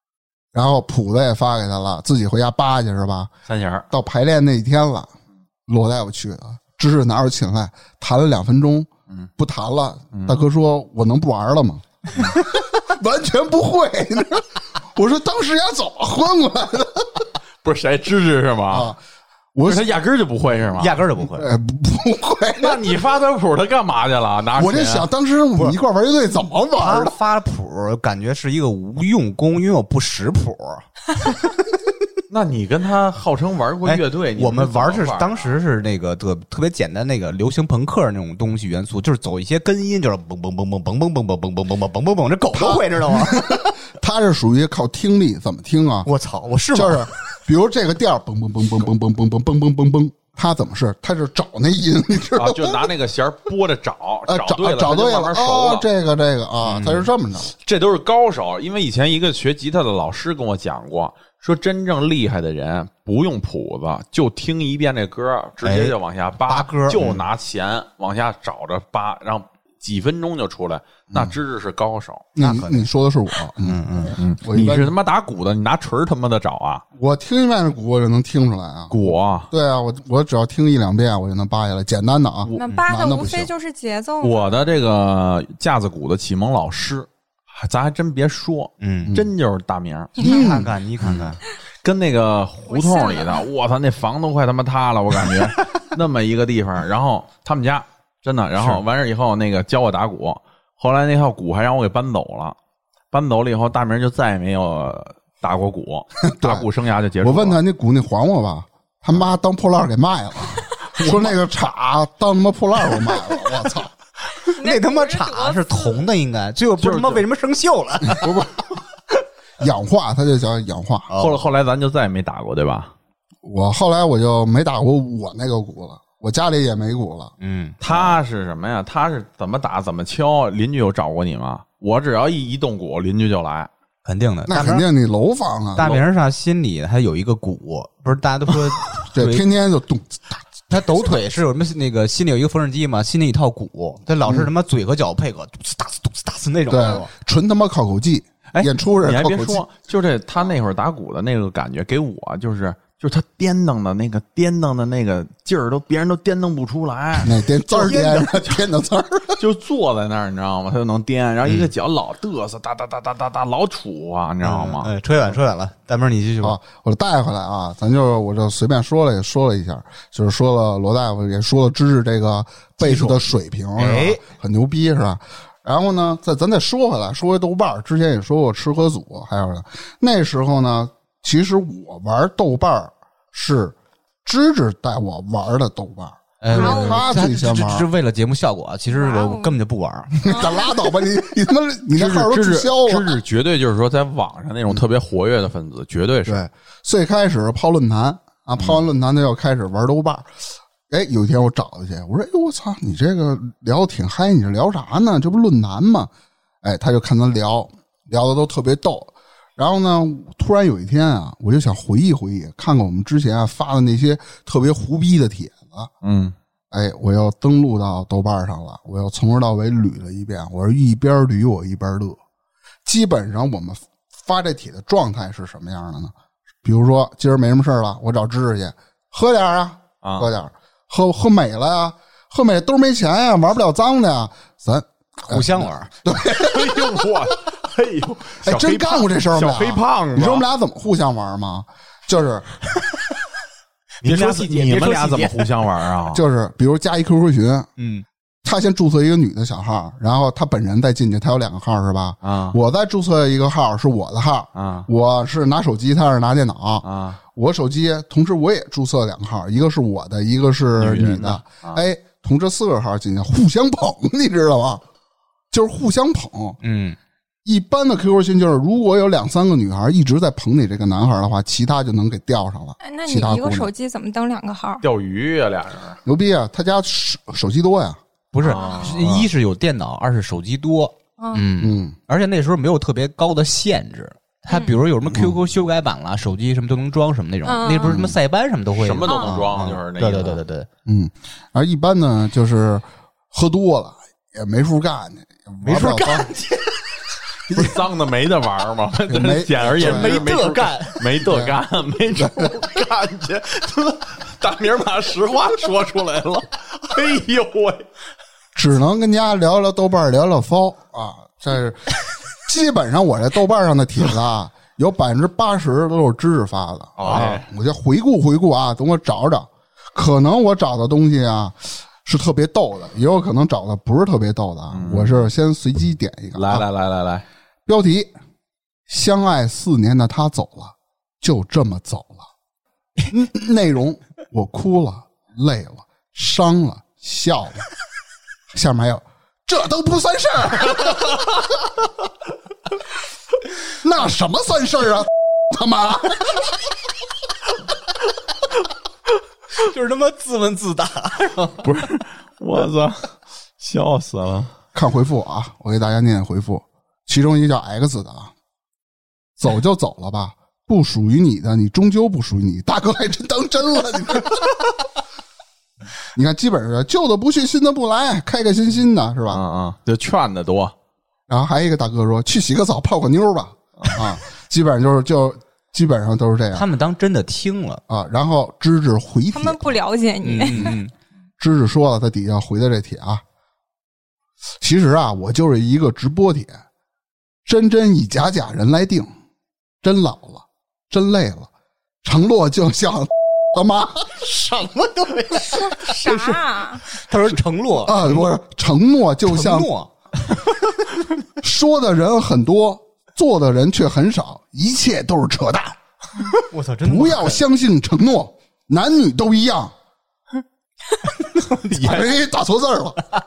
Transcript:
然后谱子也发给他了，自己回家扒去是吧？ 三弦儿到排练那一天了，罗大夫去的，芝芝拿着琴来弹了两分钟，不弹了。大哥说：“我能不玩了吗？” 完全不会。 你知道我说当时丫怎么混过来的不是谁芝芝是吗？啊？我不是他压根儿就不会是吗？压根儿就不会。呃不 不会，那你发他谱，他啊干嘛去了？拿我就想当时我们一块玩乐队怎么 玩玩啊的？发谱感觉是一个无用功，因为我不识谱。那你跟他号称玩过哎乐队，你我们玩是怎么当时是那个特特别简单那个流行朋克那种东西元素，就是走一些根音，就是嘣嘣嘣嘣嘣嘣嘣嘣嘣嘣嘣嘣嘣嘣，这狗都会知道吗？他是属于靠听力，怎么听啊？我操，我是吗？就是比如这个调儿嘣嘣嘣嘣嘣嘣嘣嘣嘣嘣嘣嘣，他怎么是？他是找那音， 你知道啊，吗？就拿那个弦儿拨着找，啊，找对了，找他就对慢慢熟哦了，。嗯这个这个啊，他是这么着。这都是高手，因为以前一个学吉他的老师跟我讲过，说真正厉害的人不用谱子，就听一遍这歌，直接就往下扒、扒歌就拿弦往下找着扒，让几分钟就出来。那芝芝是高手，那你你说的是我，嗯嗯嗯，我一你般是他妈打鼓的，你拿锤儿他妈的找啊，我听一遍这鼓，我就能听出来啊。鼓啊！对啊，我我只要听一两遍，我就能扒下来，简单的啊。那八男的个不无非行就是节奏嘛。啊我的这个架子鼓的启蒙老师，咱还真别说，嗯，真就是大名嗯儿，你看看，你看看，跟那个胡同里的，我操，那房都快他妈塌了，我感觉那么一个地方。然后他们家真的，然后完事以后，那个教我打鼓，后来那套鼓还让我给搬走了，搬走了以后，大明就再也没有打 过鼓，打鼓生涯就结束我了。问他，你鼓你还我吧，他妈啊当破烂儿给卖 了，说那个镲当他妈破烂儿我卖了，我操！那他妈镲是铜的，应该最后不知道为什么生锈了。氧化，他就叫氧化。后来后来咱就再也没打过，对吧？我后来我就没打过我那个鼓了，我家里也没鼓了。嗯，他是什么呀？他是怎么打怎么敲？邻居有找过你吗？我只要一一动鼓，邻居就来。肯定的。那大肯明定你楼房啊，大明上心里他有一个鼓，不是大家都说对，天天就动，他抖腿是有什么那个心里有一个缝纫机嘛，心里一套鼓，他嗯老是什么嘴和脚配合，嘟呲哒呲嘟呲哒呲那种。对，纯他妈靠口技哎，演出是你还靠别口技，，说，就这他那会儿打鼓的那个感觉，给我就是就是他颠蹬的那个颠蹬的那个劲儿，都别人都颠蹬不出来那颠滋儿颠颠着颠的滋儿， 就坐在那儿，你知道吗？他就能颠，然后一个脚老嘚瑟，哒哒哒哒哒哒，老杵啊，你知道吗？哦哎，扯远扯远了，大明你继续吧啊。，我带回来啊，咱就是我就随便说了也说了一下，就是说了罗大夫也说了芝芝这个贝斯的水平，是吧哎很牛逼是吧？然后呢，再咱再说回来，说回豆瓣儿，之前也说过吃喝组，还有呢，那时候呢，其实我玩豆瓣儿是芝芝带我玩的豆瓣儿， 哎，然我后他自己先玩这是为了节目效果，啊其实我哦根本就不玩。嗯咱拉倒吧，你你他妈你那知识号都知注识销了，知识绝对就是说，在网上那种特别活跃的分子，绝对是。对，最开始抛论坛啊，抛完论坛他要开始玩豆瓣儿。哎，有一天我找他去，我说：“哎呦，我操，你这个聊的挺嗨，你这聊啥呢？这不论坛吗？”哎，他就看他聊，聊的都特别逗。然后呢，突然有一天啊，我就想回忆回忆，看看我们之前啊发的那些特别胡逼的帖子。嗯，哎，我又登录到豆瓣上了，我又从头到尾捋了一遍，我是一边捋我一边乐。基本上我们发这帖的状态是什么样的呢？比如说今儿没什么事儿了，我找芝芝去喝点儿啊，啊喝点儿，喝喝美了呀、喝美兜儿没钱呀、玩不了脏的呀、咱互相玩，哎呦我，哎呦，哎小真黑胖干过这事儿吗？小黑胖子，啊你说我们俩怎么互相玩吗？就是你们俩 别说细节你别们说俩细怎么节？互相玩啊？就是，比如加一 QQ 群， 嗯，他先注册一个女的小号，然后他本人再进去，他有两个号是吧？啊我再注册一个号是我的号，啊我是拿手机，他是拿电脑。啊！我手机同时我也注册两个号，一个是我的，一个是女人你的啊的。哎，同时四个号进去，互相捧， 你知道吗？就是互相捧。嗯，一般的 QQ 群就是，如果有两三个女孩一直在捧你这个男孩的话，其他就能给钓上了。哎那你其他一姑个娘手机怎么登两个号？钓鱼啊，俩人牛逼啊！他家手手机多呀，不是，哦一是有电脑，二是手机多，嗯，嗯，而且那时候没有特别高的限制。它比如有什嗯么 QQ 修改版了，手机什么都能装什么那种，嗯那不是什么塞班什么都会，什么都能装嗯就是那对对个对对对，嗯，而一般呢，就是喝多了也没处干去，没处干不是脏的没得玩 吗？没简而言之，对没得干，没得干，没 得干去。大明儿把实话说出来 了，哎呦喂！只能跟家聊聊豆瓣儿，聊聊骚啊。这是基本上我这豆瓣上的帖子啊，有百分之八十都是知识发的啊哎。我先回顾回顾啊，等我找找，可能我找的东西啊是特别逗的，也有可能找的不是特别逗的啊。我是先随机点一个、啊，来来来来来，标题：相爱四年的他走了，就这么走了。嗯内容：我哭了，累了，伤了，笑了。下面还有，这都不算事儿。 那什么算事儿啊？ 他妈！就是他妈自问自答。不是，我操，笑死了！看回复啊，我给大家念念回复，其中一个叫 X 的啊，走就走了吧，不属于你的，你终究不属于你。大哥还真当真了，你看， 你看，基本上旧的不去，新的不来，开开心心的是吧？啊啊，就劝的多，然后还有一个大哥说，去洗个澡，泡个妞吧，啊，基本上就是就基本上都是这样他们当真的听了，啊。然后芝芝回帖他，们不了解你，嗯嗯，芝芝说了，在底下回的这帖啊，其实啊，我就是一个直播帖，真真以假假人来定，真老了，真累了，承诺就像他妈 啥啊？他说承诺，啊，不是承诺就承像诺，说的人很多，做的人却很少，一切都是扯淡，我操，真的不要相信承诺，男女都一 样。哎，打错字儿了，